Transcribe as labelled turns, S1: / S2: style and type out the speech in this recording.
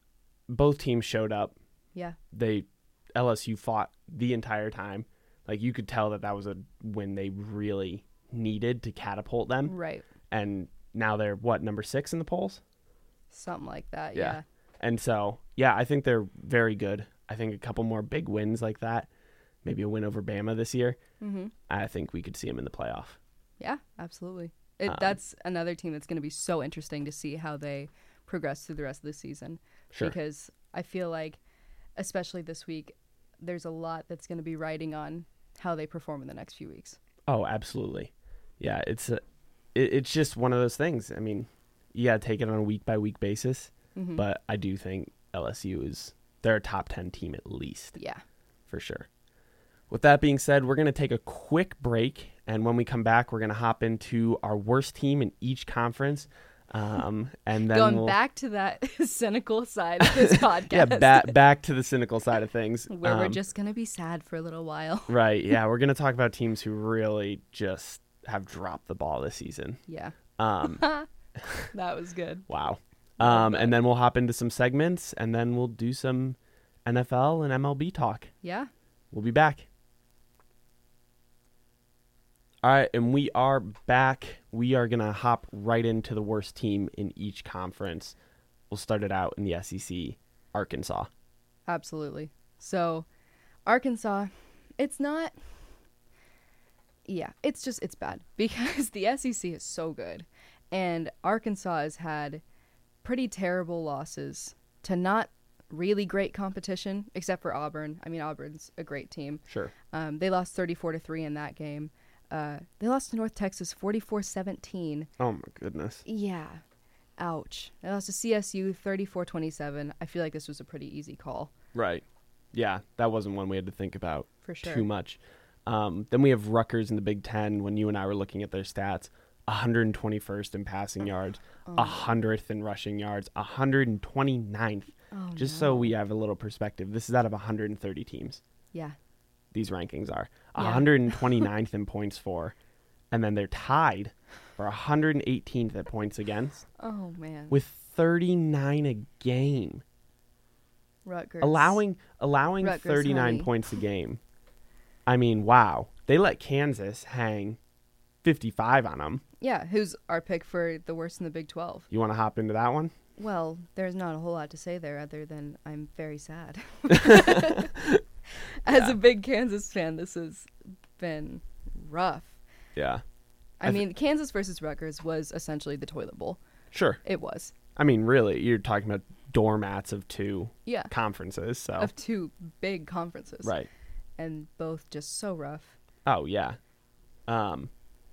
S1: both teams showed up.
S2: Yeah.
S1: They LSU fought the entire time. Like you could tell that that was a win they really needed to catapult them.
S2: Right.
S1: And now they're what number six in the polls.
S2: Something like that.
S1: Yeah.
S2: Yeah.
S1: And so, yeah, I think they're very good. I think a couple more big wins like that, maybe a win over Bama this year. Mm-hmm. I think we could see them in the playoff.
S2: Yeah, absolutely. It,
S1: Um,
S2: that's another team that's going to be so interesting to see how they progress through the rest of the season.
S1: Sure.
S2: Because I feel like, especially this week, there's a lot that's going to be riding on how they perform in the next few weeks.
S1: Oh, absolutely. Yeah, it's a, it, it's just one of those things. I mean, you got to take it on a week by week basis,
S2: Mhm.
S1: but I do think LSU is they're a top 10 team at least
S2: yeah.
S1: for sure. With that being said, we're going to take a quick break and when we come back, we're going to hop into our worst team in each conference. Um, and then
S2: Going
S1: we'll,
S2: back to that cynical side of this podcast.
S1: yeah, ba- back to the cynical side of things.
S2: where we're
S1: Um,
S2: just going to be sad for a little while.
S1: Right. Yeah, we're going to talk about teams who really just have dropped the ball this season.
S2: Yeah.
S1: Um,
S2: That was good.
S1: wow. Um, and then we'll hop into some segments and then we'll do some NFL and MLB talk.
S2: Yeah.
S1: We'll be back. All right, and we are back. We are going to hop right into the worst team in each conference. We'll start it out in the SEC, Arkansas.
S2: Absolutely. So, Arkansas, it's not. Yeah, it's just it's bad because the SEC is so good, and Arkansas has had pretty terrible losses to not really great competition, except for Auburn. I mean, Auburn's a great team.
S1: Sure.
S2: Um, they lost thirty-four to three in that game. Uh, they lost to North Texas 44-17.
S1: Oh my goodness.
S2: Yeah. Ouch. They lost to CSU 34-27. I feel like this was a pretty easy call
S1: Right. Yeah, that wasn't one we had to think about.
S2: for sure.
S1: too much. Um, then we have Rutgers in the Big Ten. When you and I were looking at their stats, 121st in passing yards,
S2: Oh.
S1: 100th in rushing yards, 129th.
S2: Oh,
S1: Just
S2: no.
S1: so we have a little perspective, this is out of 130 teams.
S2: Yeah.
S1: These rankings are
S2: Yeah.
S1: 129th in points for, and then they're tied for 118th at points against
S2: Oh man.
S1: with 39 a game,
S2: Rutgers
S1: allowing allowing
S2: Rutgers,
S1: 39
S2: honey.
S1: points a game. I mean, wow. They let Kansas hang 55 on them.
S2: Yeah, who's our pick for the worst in the Big Twelve?
S1: You want to hop into that one?
S2: Well, there's not a whole lot to say there other than I'm very sad. As a big Kansas fan, this has been rough.
S1: Yeah.
S2: I,
S1: I thi-
S2: mean, Kansas versus Rutgers was essentially the toilet bowl.
S1: Sure.
S2: It was.
S1: I mean, really, you're talking about doormats of two
S2: Yeah.
S1: conferences, so
S2: Of two big conferences.
S1: right.
S2: And both just so rough.
S1: Oh, yeah. Um